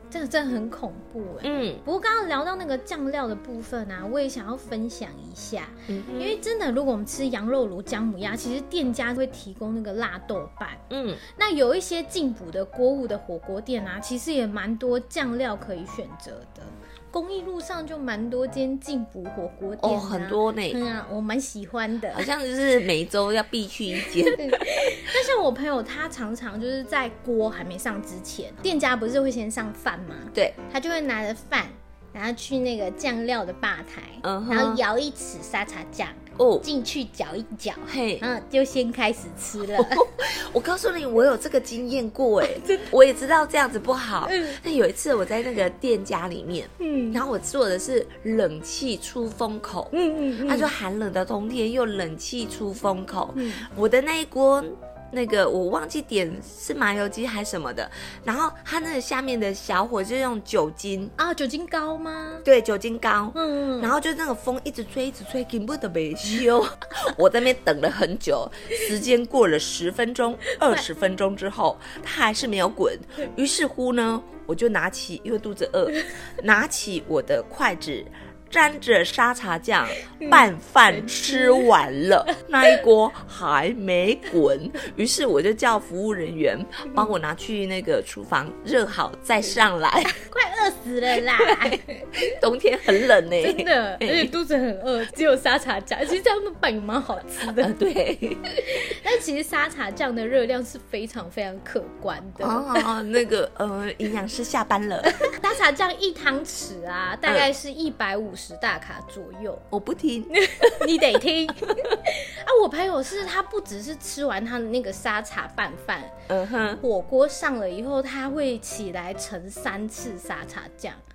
这个真的很恐怖哎、嗯，不过刚刚聊到那个酱料的部分啊，我也想要分享一下，嗯因为真的，如果我们吃羊肉炉姜母鸭，其实店家会提供那个辣豆瓣。嗯，那有一些进补的锅物的火锅店啊，其实也蛮多酱料可以选择的。公益路上就蛮多间进补火锅店、哦，啊很。多呢，嗯啊，我蛮喜欢的好。 像就是每周要必去一 间。那像我朋友，他常常就是在锅还没上之前，店家不是会先上饭吗？对，他就会拿着饭，然后去那个酱料的吧台，嗯哼然后舀一匙沙茶酱哦，进去搅一搅，嘿，嗯，就先开始吃了。我告诉你，我有这个经验过 哎，我也知道这样子不好。 嗯那有一次我在那个店家里面，嗯然后我做的是冷气出风口，嗯它就寒冷的冬天又冷气出风口，嗯我的那一锅。那个我忘记点是麻油鸡还是什么的，然后它那个下面的小火就用酒精，啊，酒精高吗？对酒精膏，嗯，然后就那个风一直吹，一直吹，根本都没 休。我在那边等了很久，时间过了十分钟、二十分钟之后，它还是没有滚。于是乎呢，我就拿起，因为肚子 饿，拿起我的筷子。沾着沙茶酱嗯拌饭吃完了，那一锅还没滚，于是我就叫服务人员嗯帮我拿去那个厨房热好再上来。 快饿死了 啦！冬天很冷呢、 真的，而且肚子很饿，只有沙茶酱。其实他们拌也蛮好吃的，呃对。但其实沙茶酱的热量是非常非常可观的。哦，那个呃，营养师下班 了，沙茶酱一汤匙啊，大概是一百五十大卡左右，我不听。你得听。啊，我朋友是他不只是吃完他的那个沙茶拌饭，嗯哼，火锅上了以后，他会起来盛三次沙茶酱，